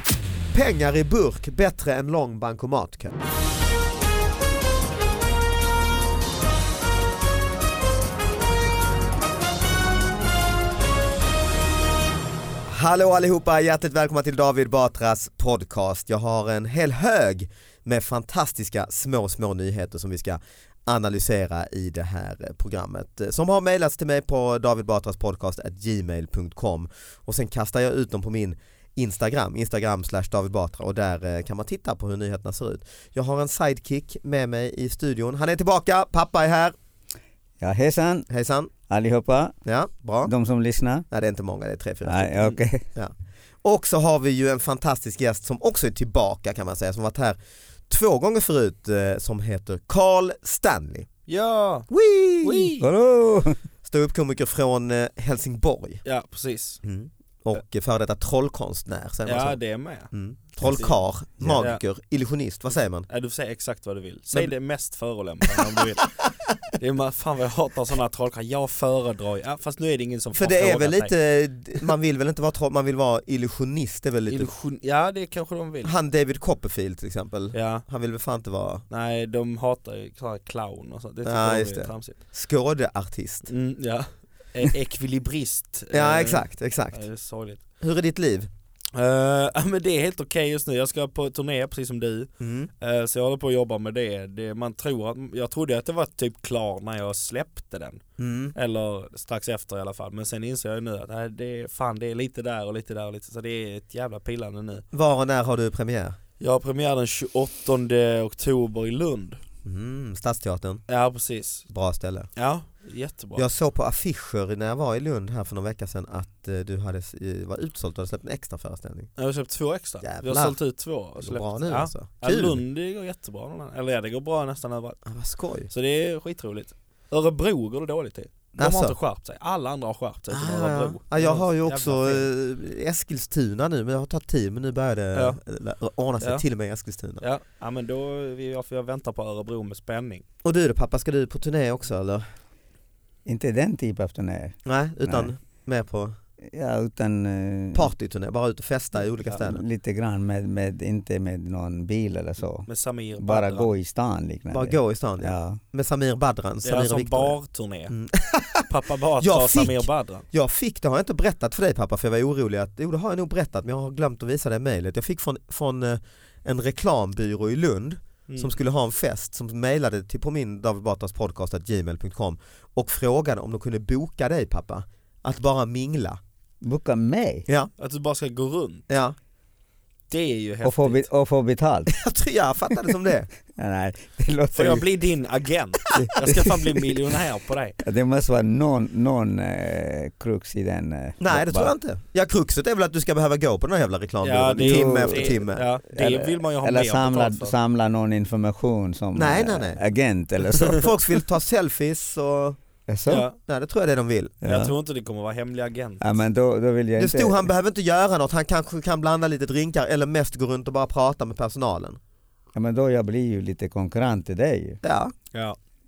Pengar i burk bättre än lång bankomatkö. Hallå allihopa, hjärtligt välkomna till David Batras podcast. Jag har en hel hög med fantastiska små, små nyheter som vi ska analysera i det här programmet eh, som har mejlats till mig på davidbatraspodcast.gmail.com och sen kastar jag ut dem på min Instagram, Instagram slash David Batra och där eh, kan man titta på hur nyheterna ser ut. Jag har en sidekick med mig i studion. Han är tillbaka, pappa är här. Ja, hejsan Hejsan. allihopa, Ja, bra. de som lyssnar. Nej det är inte många, det är tre, fyra. Nej, okej. Ja. Och så har vi ju en fantastisk gäst som också är tillbaka kan man säga, som varit här två gånger förut eh, som heter Carl Stanley. Ja! Wee! Hallå! Ståuppkomiker från eh, Helsingborg Ja, precis. och eh, före detta trollkonstnär säger man Mm. Ja, så. det är med. Mm. Trollkar, magiker, illusionist, vad säger man? Ja, du får säga exakt vad du vill. Säg Men- det mest förolämpande om du vill. Det är ma- fan vad jag hatar sådana trollkarlar. Jag föredrar ju- ja, fast nu är det ingen som För har det är frågat väl mig. lite, man vill väl inte vara troll, man vill vara illusionist, det är väl lite Illusion, ja det kanske de vill. Han David Copperfield till exempel, Ja, han vill väl fan inte vara nej de hatar ju sådana här clown och sånt. Det tycker Ja, de just är det. tramsigt. skådeartist. Mm, ja. Eh, Ekvilibrist. Ja Eh, exakt, exakt. ja, det är sorgligt. Hur är ditt liv? Eh, ja, men det är helt okej just nu. Jag ska på turné precis som du. Mm. Eh, Så jag håller på att jobba med det. det man tror att, jag trodde att det var typ klar när jag släppte den. Mm. Eller strax efter i alla fall. Men sen inser jag nu att nej, det är, fan, det är lite där och lite där och lite så det är ett jävla pillande nu. Var och när har du premiär? Jag har premiär den 28 oktober i Lund. Mm, Stadsteatern, Ja precis. bra ställe. Ja, jättebra. Jag såg på affischer när jag var i Lund här för någon vecka sedan att eh, du hade, s- i- var utsåld och hade släppt en extra föreställning. Jag har köpt två extra. Vi Jävlar. har sålt ut två Det och går släppt. bra nu ja. alltså. Ja, Lund det går jättebra. Eller ja, det går bra nästan överallt. Ja, vad skoj. Så det är skitroligt. Örebro går det dåligt till. De Alltså? har inte skärpt sig. Alla andra har skärpt sig. till Ah, ja. Örebro. ja, jag har ju Jävla också fel. eh, Eskilstuna nu men det har tagit tid men nu börjar det ja. ordna sig Ja. till och med i Eskilstuna. Ja, ja men då, vi- jag, jag väntar på Örebro med spänning. Och du då pappa, ska du på turné också eller? Inte den typ av turné. Nej, utan Nej. mer på Ja, utan... eh, partyturné, bara ut och festa i olika Ja, städer. Lite grann, med, med, inte med någon bil eller så. Med Samir Bara Badran. gå i stan liknande. Bara gå i stan ja. Ja. Med Samir Badran, Det är Samir alltså och en Viktor. barturné. Mm. Pappa Batra Jag och fick- Samir Badran. Jag fick, det har jag inte berättat för dig pappa för jag var orolig att, jo det har jag nog berättat men jag har glömt att visa det mejlet. Jag fick från, från eh, en reklambyrå i Lund Mm. som skulle ha en fest som mejlade till på min David Batras podcast at gmail.com och frågade om de kunde boka dig pappa. Att bara mingla. Boka mig Ja, Att du bara ska gå runt, ja. det är ju häftigt. och få, be- och få betalt. Jag tror jag fattade det som det. Nej, nej, det låter Får jag ju- bli din agent? Jag ska fan bli miljonär på dig. Det måste vara någon, någon eh, krux i den. Eh, Nej det tror jag inte. Ja kruxet är väl att du ska behöva gå på den här jävla reklambyrån är ju- timme efter det- timme. Ja, det Eller- vill man ju ha Eller mer samla, betalt för. samla någon information som Nej, eh, nej, nej. agent eller så. Folk vill ta selfies och, så? Ja, nej det tror jag det de vill. Jag tror inte det kommer vara hemlig agent. Ja men då, då vill jag Det inte... stod han behöver inte göra något, han kanske kan blanda lite drinkar eller mest gå runt och bara prata med personalen. Ja men då jag blir ju lite konkurrent till dig ju. Ja, Ja.